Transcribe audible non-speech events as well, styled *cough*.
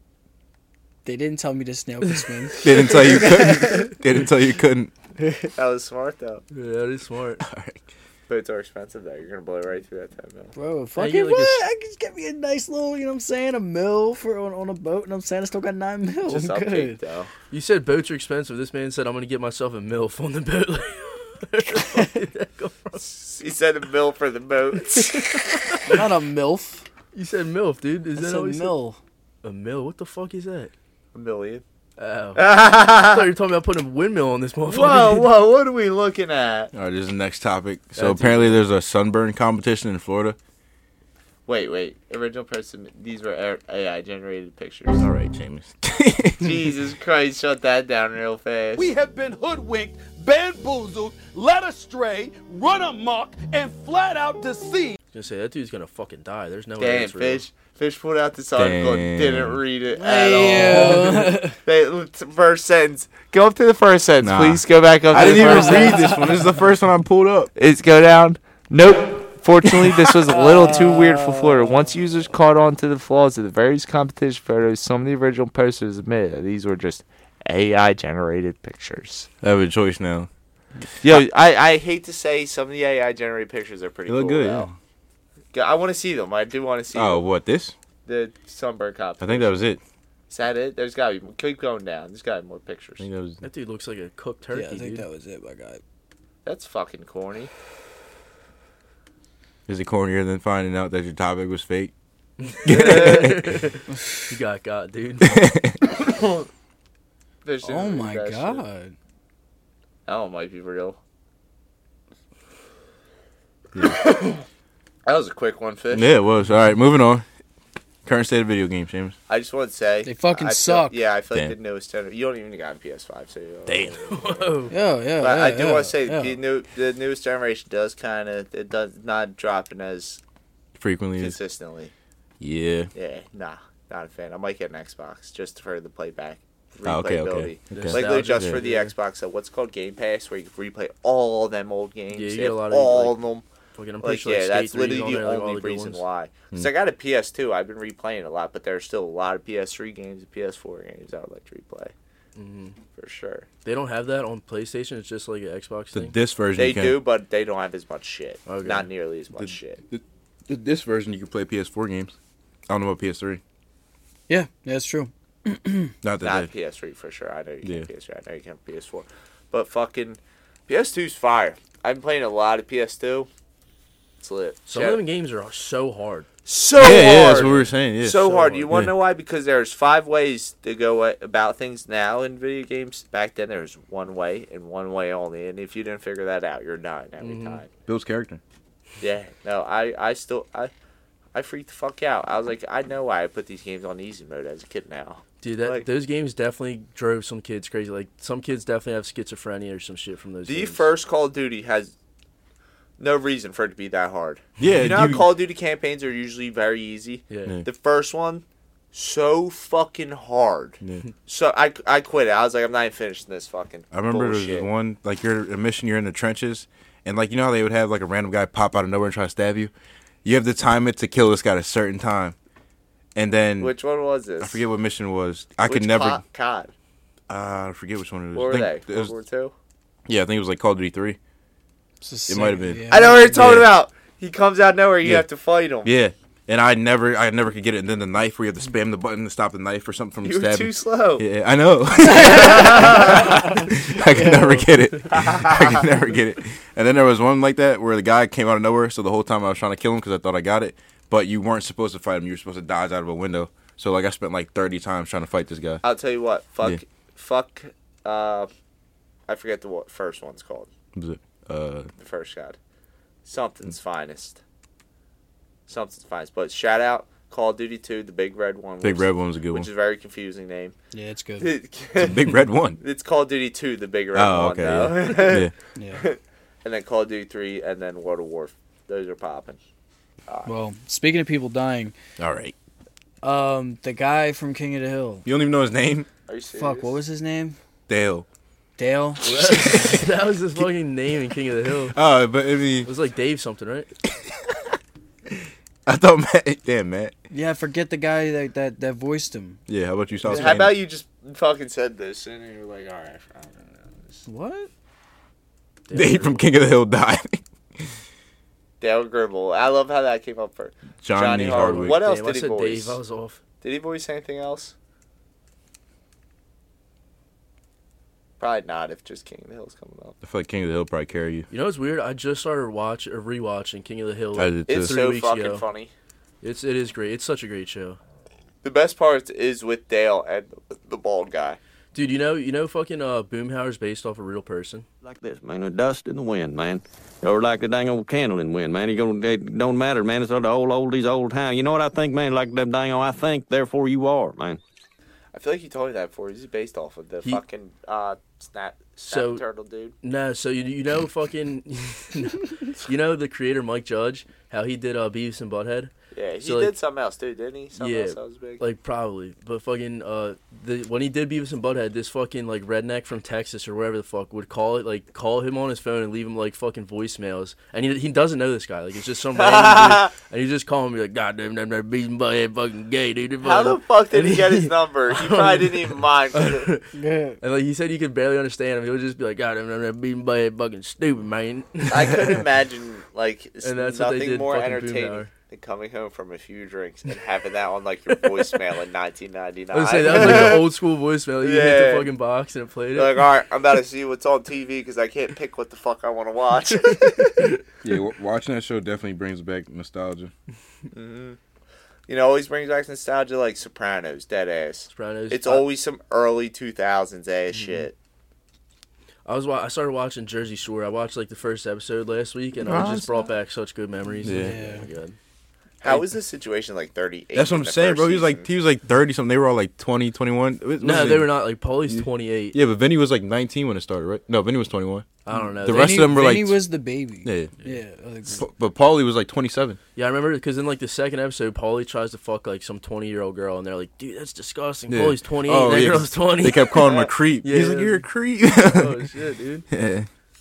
They didn't tell me the snail could *laughs* swim. They didn't tell you couldn't. they didn't tell you couldn't. That was smart though. Yeah, that *laughs* is smart. Boats are expensive though. You're gonna blow right through that ten mil. Bro, I fucking get like a what? s- I can just get me a nice little, you know what I'm saying, a mill for on, on a boat, and I'm saying I still got nine mil. Just *laughs* I'm update Oh, good. though. You said boats are expensive. This man said I'm gonna get myself a milf on the boat. *laughs* Like, where the fuck did that come from? He said a bill for the boats. *laughs* Not a milf. You said milf, dude. Is It's that a all you said? mill. A mill? What the fuck is that? a million. Oh. Uh, I *laughs* whoa, thought you were talking about putting a windmill on this motherfucker. whoa, what are we looking at? All right, this is the next topic. So That's it. apparently, there's a sunburn competition in Florida. Wait, wait. Original person. These were AI generated pictures. All right, *laughs* James. *laughs* Jesus Christ, shut that down real fast. We have been hoodwinked, bamboozled, led astray, run amok, and flat out deceived. I was gonna say that dude's gonna fucking die. There's no way Damn, that's real. fish. Fish put out this article Damn. and didn't read it at all. Ayo. They, first sentence. Go up to the first sentence. Nah. Please go back up I to the didn't even first read this one. This is the first one I pulled up. It's go down. Nope. Fortunately, this was a little *laughs* too weird for Florida. Once users caught on to the flaws of the various competition photos, some of the original posters admitted that these were just AI generated pictures. I have a choice now. Yo, I, I hate to say some of the AI generated pictures are pretty They look cool. good. though. Go- I want to see them. I do want to see yeah. Oh, them. what this? the sunbird copy. I think that was it. Is that it? There's got to be. Keep going down. There's got to be more pictures. I think that was. That dude looks like a cooked turkey, yeah, I think dude. that was it, my guy. That's fucking corny. Is it cornier than finding out that your topic was *laughs* fake? *laughs* You got got, *laughs* dude. There's Oh my that shit. god. That one might be real. *coughs* that was a quick one, Fish. Yeah, it was. All right, moving on. Current state of video games, James. I just want to say They fucking I feel- suck. yeah, I feel like Damn. the newest generation. You don't even got on PS5, so you don't- Whoa. Yeah, yeah. But yeah, I do *laughs* yeah, want to say yeah. the new the newest generation does kind of it does not dropping as Frequently. is- consistently. Yeah. Yeah, nah, not a fan. I might get an Xbox just for the playback. Oh, okay, okay, replayability. okay. Like literally just Yeah. for the Xbox, so what's called Game Pass, where you can replay all them old games. Yeah, you They get a have lot of, all like, of them. Fucking, I'm pretty Like, sure yeah, like, that's Skate 3 literally is on the there, like, all only the good reason ones. why. Hmm. Because I got a PS2, I've been replaying a lot, but there's still a lot of PS3 games and PS4 games I would like to replay Mhm. for sure. They don't have that on PlayStation. It's just like an Xbox The thing. this version. They you can, do, but they don't have as much shit. Okay. Not nearly as much The- shit. The this version, you can play PS4 games. I don't know about PS3. Yeah, that's true. Not that. Not bad. PS3 for sure. I know you Yeah. can't PS3. I know you can't PS4. But fucking PS2's fire. I've been playing a lot of PS2. It's lit. Some Shout- of them games are so hard. so yeah, yeah, hard. that's what we were saying. Yeah. so, so hard. hard. You want to Yeah. know why? Because there's five ways to go a- about things now in video games. Back then, there was one way and one way only. And if you didn't figure that out, you're dying every time. Bill's character. Yeah. No, I, I still, I, I freaked the fuck out. I was like, I know why I put these games on easy mode as a kid now. Dude, that, Like- those games definitely drove some kids crazy. Like some kids definitely have schizophrenia or some shit from those. The games. first Call of Duty has no reason for it to be that hard. Yeah. you know how Call of Duty campaigns are usually very easy. yeah. Yeah. The first one, so fucking hard. So I, I quit it. I was like, I'm not even finishing this fucking. I remember there bullshit. was one like you're a mission, you're in the trenches, and like you know how they would have like a random guy pop out of nowhere and try to stab you. You have to time it to kill this guy at a certain time, and then Which one was this? I forget what mission it was. I Which could never. co- COD. Uh, I forget which one it was. What were I think they? it was- World War Two. yeah, I think it was like Call of Duty Three. It's It the might have same- been. yeah. I know what you're talking Yeah. about. He comes out nowhere. You Yeah. have to fight him. Yeah, and I never, I never could get it. And then the knife, where you have to spam the button to stop the knife or something from You were stabbing. too slow. Yeah, I *laughs* know. I could never get it. I *laughs* could never get it. And then there was one like that where the guy came out of nowhere. So the whole time I was trying to kill him because I thought I got it, but you weren't supposed to fight him. You were supposed to dodge out of a window. So like I spent like thirty times trying to fight this guy. I'll tell you what. Fuck. Yeah. Fuck. Uh, I forget the what first one's called. Was it, Uh, The first COD. Something's Hmm. finest. Something's finest. But shout out Call of Duty Two, the big red one. Big which- Red one was a good which one. is a very *laughs* confusing name. Yeah, it's good. *laughs* it's Big Red one. Call of Duty Two, the big red Oh, one. okay, though. Yeah. Yeah. *laughs* and then Call of Duty Three, and then World of War. Those are popping. Well, speaking of people dying, All right. um, the guy from King of the Hill. You don't even know his name. Are you serious? Fuck, what was his name? Dale. Dale. *laughs* that *laughs* was his fucking name in King of the Hill. It Oh, but I mean, was like Dave something, right? I thought Matt. *laughs* Damn, Matt. Yeah, I forget the guy that that, that voiced him. Yeah. How about you? South How Spain? about you just fucking said this, and you're like, all right, I don't know. What? *laughs* Dave from King of the Hill died. *laughs* Dale Gribble. I love how that came up first. Johnny, Johnny Hardwick. Hardwick. What else Damn, did I he said voice? Dave. I was off. Did he voice anything else? Probably not. If just King of the Hill's coming up, I feel like King of the Hill probably carry you. You know what's weird? I just started watch or rewatching King of the Hill. I did too. it's Three so weeks fucking ago. funny. It's it is great. It's such a great show, The best part is with Dale and the bald guy. dude. You know you know fucking uh, Boomhauer's based off a real person. Like this, man. The dust in the wind, man. Or like the dang old candle in the wind, man. You gonna, it don't matter, man. It's all the old, old, these old time. You know what I think, man? Like them dang old, I think, therefore you are, man. I feel like you told me that before. He's based off of the He- fucking uh, snap, snap So- turtle *laughs* dude. No, so you you *laughs* know fucking, you know the creator Mike Judge how he did uh, Beavis and Butthead. Yeah, he So, like- did something else too, didn't he? Something Yeah, else that was big. Like probably, but fucking uh, the, when he did Beavis and Butthead, this fucking like redneck from Texas or wherever the fuck would call it like call him on his phone and leave him like fucking voicemails, and he, he doesn't know this guy. Like it's just some random *laughs* dude, and he's just calling me like, God damn, damn, damn, Beavis and Butthead, fucking gay, dude. they're How the fucking-" fuck *laughs* did and he get his number? He probably didn't even mind. 'cause *laughs* it- Yeah. And like he said, you could barely understand him. He would just be like, God damn, damn, damn, Beavis and Butthead, fucking stupid man. I *laughs* could imagine like s- And that's what they nothing did more fucking Boom entertaining Hour. than coming home from a few drinks and having that on like your voicemail in 1999. I would say that *laughs* was like an old school voicemail. You hit Yeah. the fucking box and it played You're like, it. all right, I'm about to see what's on TV because I can't pick what the fuck I want to *laughs* watch. Yeah, w- watching that show definitely brings back nostalgia. you know, always brings back nostalgia like Sopranos, dead ass. Sopranos. It's I- always some early 2000s ass Mm-hmm. shit. I was wa- I started watching Jersey Shore. I watched like the first episode last week, and I was just brought back such good memories. Yeah. Oh my God. How was this situation like 38? That's what in I'm the saying, first bro. He was like season? he was like 30 something. They were all like 20, 21. It was- No, was they it- were not like Paulie's twenty eight. Yeah, but Vinny was like 19 when it started, right? No, Vinny was 21. I don't know. The They- rest of them were, like, Vinny was the baby. Yeah. Yeah. I think P- but Paulie was like 27. yeah, I remember because in like the second episode, Paulie tries to fuck like some twenty year old girl, and they're like, "Dude, that's disgusting." Yeah. Paulie's twenty eight. Oh, that yeah, 'cause girl's twenty. *laughs* They kept calling him a creep. Yeah. He's like, you're a creep. oh shit, dude. Yeah.